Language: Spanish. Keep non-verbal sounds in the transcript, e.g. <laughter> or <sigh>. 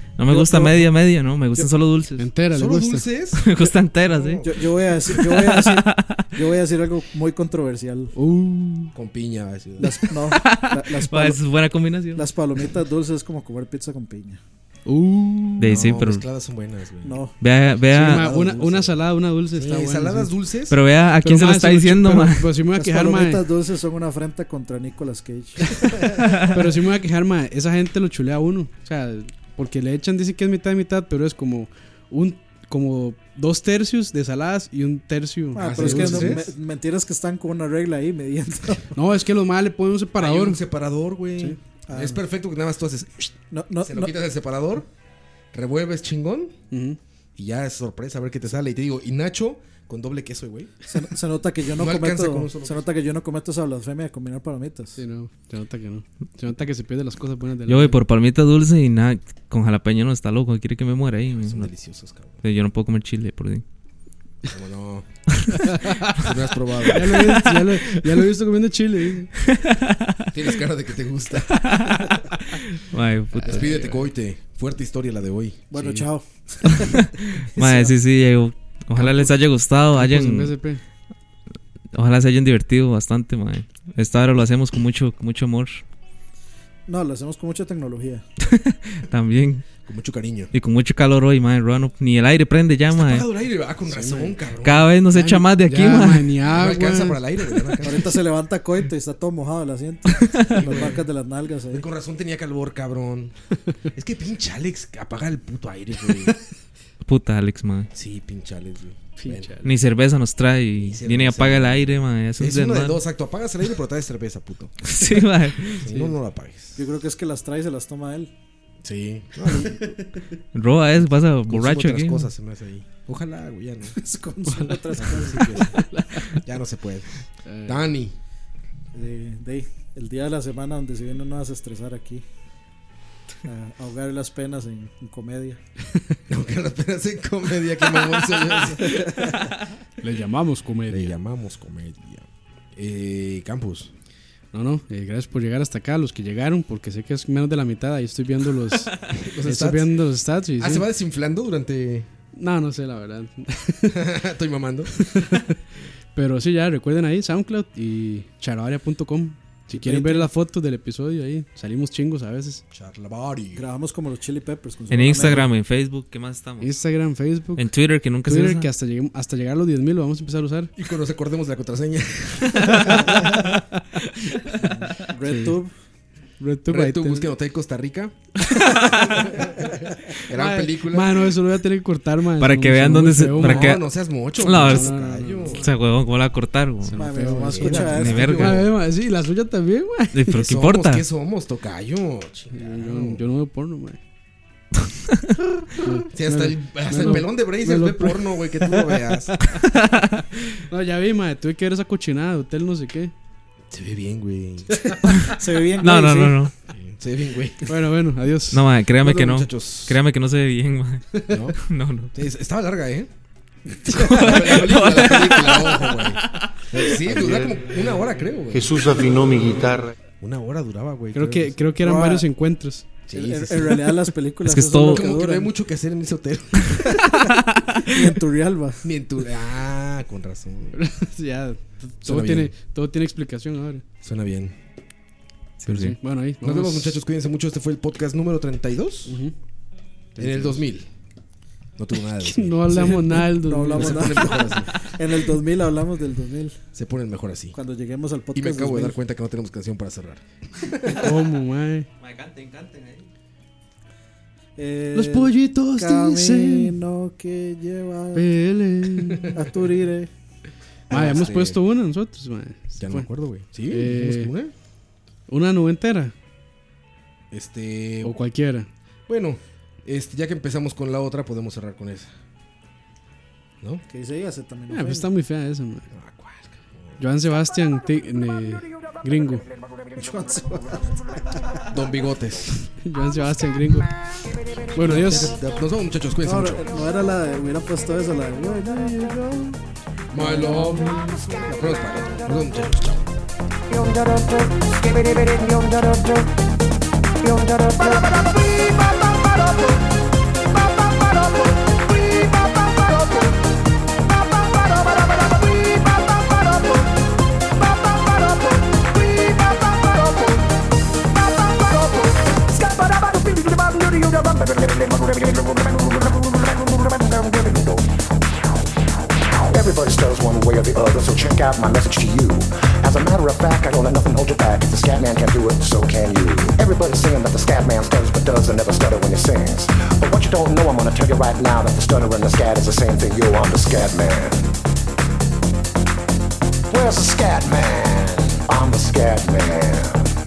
No, me Yo- gusta yo- media, media, ¿no? Me gustan solo dulces. Entera, le ¿Solo gusta. dulces? <laughs> me gustan enteras, ¿eh? yo, yo voy a decir, yo voy a decir, yo voy a decir algo muy controversial. Uh, Con piña, va a decir. Las, no, la- <laughs> las, Ah, palo- esa es buena combinación. las palomitas dulces es como comer pizza con piña. uh. De, sí, No, pero mezcladas son buenas, güey. No, vea, Sí, vea, mae, una, dulce. una salada, una dulce Sí, está buena. saladas sí. dulces. pero vea a quién Pero, se lo mae, está sí me- diciendo, pero- man. Pero sí me voy a las quejar, mae. palomitas dulces son una afrenta contra Nicolas Cage. <laughs> Ah, Pero sí me voy a quejar, ma, esa gente lo chulea a uno. O sea, porque le echan, dicen que es mitad y mitad, pero es como un como dos tercios de saladas y un tercio. Ah, de pero es que no, dulces. me- mentiras que están con una regla ahí midiendo. <laughs> No, es que los más le ponen un Hay separador. un separador, güey. Ah. Es perfecto que nada más tú haces. No, no, Se lo no, quitas el separador, revuelves chingón Ujú. y ya es sorpresa a ver qué te sale. Y te digo, y Nacho con doble queso, güey. se, se nota que yo no, No alcanza con cometo. un solo Se nota que yo no cometo esa blasfemia de combinar palomitas. Sí, no, se nota que no. Se nota que se pierden las cosas buenas de la Yo voy vida. por palmita dulce y nada, con jalapeño no está loco, quiere que me muera ahí. Son no. deliciosos, cabrón. yo no puedo comer chile, por <laughs> ahí. Cómo no. <laughs> Si no has probado. Ya lo, he visto, ya, lo, ya lo he visto comiendo chile. Tienes cara de que te gusta. Mae, puta. Despídete, coite. Fuerte historia la de hoy. Bueno, Sí. chao. Mae, sí, sí, yo Ojalá les haya gustado. Campos Hayan, Pues en BSP. ojalá se hayan divertido bastante, mae. Esta hora lo hacemos con mucho, con mucho amor <laughs> No, lo hacemos con mucha tecnología. también. Con mucho cariño. Y con mucho calor hoy, mae. Ruano, ni el aire prende ya, mae. Apagado el aire, ah, con razón, cabrón. Cada vez nos Ya echa ni- más de aquí, ya, mae. mae, ni No agua. alcanza para el aire, güey, no <laughs> alcanza. Ahorita se levanta coito y está todo mojado el <laughs> asiento. las marcas de las nalgas ahí. Con razón tenía calor, cabrón. Es que pinche Alex apaga el puto aire, güey. Puta, Alex, mae. Sí, pinche Alex, güey. Pinche. Ni cerveza nos trae y cerveza. viene y apaga el aire, mae. Eso Es Es uno de normal. dos, exacto. Apagas el aire, pero traes cerveza, puto. <laughs> Sí, mae. Si No, no la apagues. Yo creo que es que las trae y se las toma él. Sí. Roba es, pasa borracho Borracho otras aquí. mae. cosas se me hace ahí. Ojalá, güey, ya no. Es con solo otras cosas. <laughs> Ya no se puede. Dani. eh, De, de- el día de la semana donde se viene uno a estresar aquí. A ahogar las penas en, en comedia. Aunque las penas en comedia, que mamón soy yo. Le llamamos comedia. Le llamamos comedia. Eh, Campus. No, no, eh, gracias por llegar hasta acá, los que llegaron, porque sé que es menos de la mitad, ahí estoy <laughs> viendo los, estoy stats. viendo los stats y Ah, sí. se va desinflando durante. <laughs> No, no sé, la verdad. Estoy mamando. Pero sí, ya recuerden ahí, SoundCloud y charavaria.com. Si quieren ver las fotos del episodio ahí, salimos chingos a veces. Charlabari. Grabamos como los Chili Peppers. Con su En mano Instagram, en Facebook, ¿qué más estamos? Instagram, Facebook, En Twitter, que nunca se Twitter, usa. que hasta, lleguemos- hasta llegar a los 10.000 lo vamos a empezar a usar. Y cuando nos acordemos de la contraseña. negra. RedTube. RedTube, ahí Reto te- Busquen Hotel Costa Rica. Gran Ay, película. Mano, eso lo voy a tener que cortar, man. Para que vean dónde se- para no, que- no seas mucho. No, mucho, es- callo. O sea, huevón, ¿cómo la va a cortar, güey? Ma, mi mamá escucha Mira, esto. Ni verga. Ah, eh, Sí, la suya también, man. Eh, Pero ¿Qué ¿qué importa? Somos, ¿Qué somos, tocayo? Chingado. Yo, yo no veo porno, man. Sí, hasta el, hasta el lo- pelón de me Braces lo ve pro- porno, güey, que tú lo <laughs> veas. No, ya vi, man. Tuve que ver esa cochinada de hotel, no sé qué. Se ve bien, güey. Se ve bien. No, güey, no, sí. no, no. Se ve bien, güey. Bueno, bueno, adiós. No, mae, créame que no. Muchachos. Créame que no se ve bien, <laughs> mae. ¿No? No, no. Sí, es- estaba larga, <laughs> ¿eh? la película, la película, ojo, güey. Sí, duraba como una hora, creo, güey. Jesús afinó mi guitarra. Una hora duraba, güey. Creo que, creo que eran Ahora- varios encuentros. <laughs> Sí, En- sí, en, sí. en realidad las películas Es que es eso lo todo- que Como que no hay duran. mucho que hacer en ese <laughs> hotel. Y en Turrialba. Ni en tu... Ah, con razón. ya, t- todo Suena tiene, bien. todo tiene explicación ahora. Suena bien. Sí, sí. Sí, Bueno, ahí. Nos vemos, muchachos. Cuídense mucho. Este fue el podcast número 32. En el 2000. No tuvo <laughs> nada de 2000. No hablamos nada del No 2000. hablamos Se <laughs> ponen nada. mejor así. En el 2000 hablamos del 2000. Se ponen mejor así. Cuando lleguemos al podcast. Y me acabo de 2000. dar cuenta que no tenemos canción para cerrar. ¿Cómo, mae? Eh, Los pollitos dicen. Camino que lleva Pele. a Turire. Mae, hemos Este- puesto una nosotros, mae. Ya no Fue me acuerdo, güey. ¿Sí? Eh, ¿Dijimos que una? Una noventera Este... o cualquiera. Bueno, este, ya que empezamos con la otra, podemos cerrar con esa. ¿No? Que dice ella, se también. Ah, Eh, pues está muy fea esa, mae. Ah, ¿cuál, cabrón? Joan Sebastián, ti- ne- gringo. <laughs> Don Bigotes. Joan Sebastián, gringo. Bueno, adiós. Ya, Nos vemos, muchachos. Cuídense No, mucho. no era la de. Hubiera puesto esa, la de. "Where do you go?" My love. Ya, ponemos para la otra. Nos vemos, muchachos. Chao. Everybody stutters one way or the other, so check out my message to you. As a matter of fact, I don't let nothing hold you back. If the scat man can do it, so can you. Everybody's saying that the scat man stutters but does and never stutter when he sings. But what you don't know, I'm gonna tell you right now that the stutter and the scat is the same thing. Yo, I'm the scat man. Where's the scat man? I'm the scat man.